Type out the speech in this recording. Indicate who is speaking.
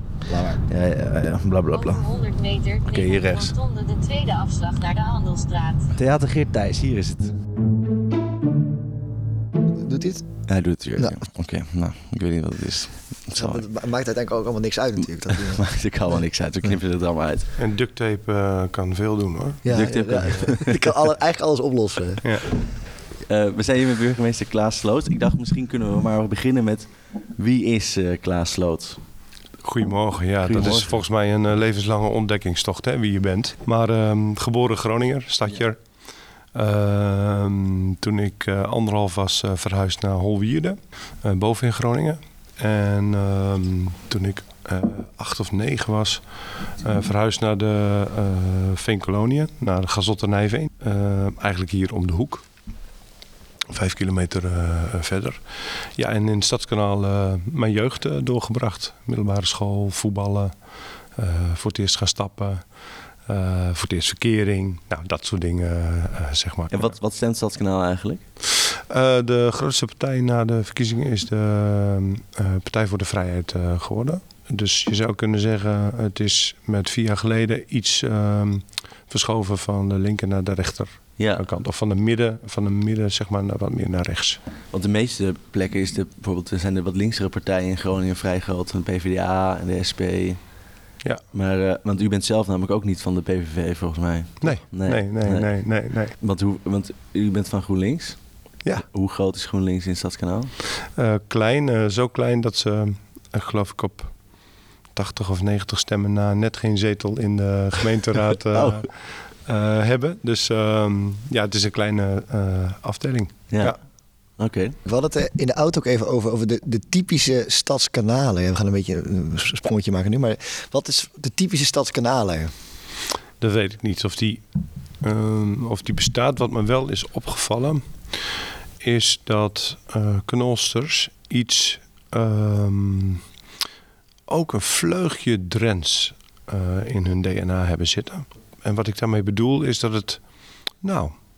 Speaker 1: laat maar.
Speaker 2: Ja, ja, ja. Bla, bla, bla.
Speaker 3: Over 100 meter
Speaker 2: Oké, hier
Speaker 3: neemt de
Speaker 2: rechts.
Speaker 3: rotonde de tweede afslag naar de Handelstraat.
Speaker 2: Theater Geert Thijs, hier is het.
Speaker 1: Doet dit?
Speaker 2: Hij doet het weer.
Speaker 1: Ja.
Speaker 2: ja. Oké, nou, ik weet niet wat het is. Het zal-
Speaker 1: dat maakt uiteindelijk ook allemaal niks uit natuurlijk. Dat doen we.
Speaker 2: Maakt ik allemaal niks uit, we knippen het allemaal uit.
Speaker 4: En duct tape eh, kan veel doen hoor.
Speaker 1: ja,
Speaker 2: Duct tape.
Speaker 1: ja. ik kan alle, eigenlijk alles oplossen.
Speaker 2: Eh, we zijn hier met burgemeester Klaas Sloot. Ik dacht, misschien kunnen we maar beginnen met... Wie is eh, Klaas Sloot?
Speaker 4: Goedemorgen, ja, dat is
Speaker 2: Goedemorgen.
Speaker 4: volgens mij een eh, levenslange ontdekkingstocht, hè, wie je bent. Maar ehm, geboren Groninger, stadjer. Ehm, toen ik eh, anderhalf was, eh, verhuisd naar Holwierde, eh, boven in Groningen. En ehm, toen ik eh, acht of negen was, eh, verhuisd naar de eh Veenkoloniën, naar de Gazotternijveen. Eh, eigenlijk hier om de hoek. Vijf kilometer eh, verder. Ja, en in het Stadskanaal eh, mijn jeugd eh, doorgebracht. Middelbare school, voetballen, eh, voor het eerst gaan stappen, eh, voor het eerst verkering. Nou, dat soort dingen, eh, zeg maar.
Speaker 2: En wat, wat stemt Stadskanaal eigenlijk?
Speaker 4: Eh, de grootste partij na de verkiezingen is de eh, Partij voor de Vrijheid eh, geworden. Dus je zou kunnen zeggen, het is met vier jaar geleden iets ehm, verschoven van de linker naar de rechterkant.
Speaker 2: Ja,
Speaker 4: Of van de midden, van de midden zeg maar, naar, wat meer naar rechts.
Speaker 2: want de meeste plekken is de, bijvoorbeeld, er zijn de wat linksere partijen in Groningen vrij groot. De PvdA en de SP.
Speaker 4: Ja.
Speaker 2: Maar, eh, want u bent zelf namelijk ook niet van de PVV volgens mij.
Speaker 4: Nee,
Speaker 2: Nee,
Speaker 4: nee, nee, nee,
Speaker 2: nee.
Speaker 4: nee. nee,
Speaker 2: Want, hoe, want u bent van GroenLinks.
Speaker 4: Ja.
Speaker 2: Hoe groot is GroenLinks in Stadskanaal?
Speaker 4: Eh, klein, eh, zo klein dat ze, eh, geloof ik, op 80 of 90 stemmen na net geen zetel in de gemeenteraad eh,
Speaker 2: Oh.
Speaker 4: eh, hebben. Dus ehm, ja, het is een kleine eh, afdeling. Ja.
Speaker 2: Oké.
Speaker 1: We hadden het eh, in de auto ook even over, over de, de typische stadskanalen. Ja, We gaan een beetje een sprongetje maken nu, maar wat is de typische stadskanalen?
Speaker 4: Dat weet ik niet. Of die, ehm, of die bestaat. Wat me wel is opgevallen, is dat eh knolsters iets. ehm, ook een vleugje Drents eh, in hun DNA hebben zitten. En wat ik daarmee bedoel is dat het. Nou,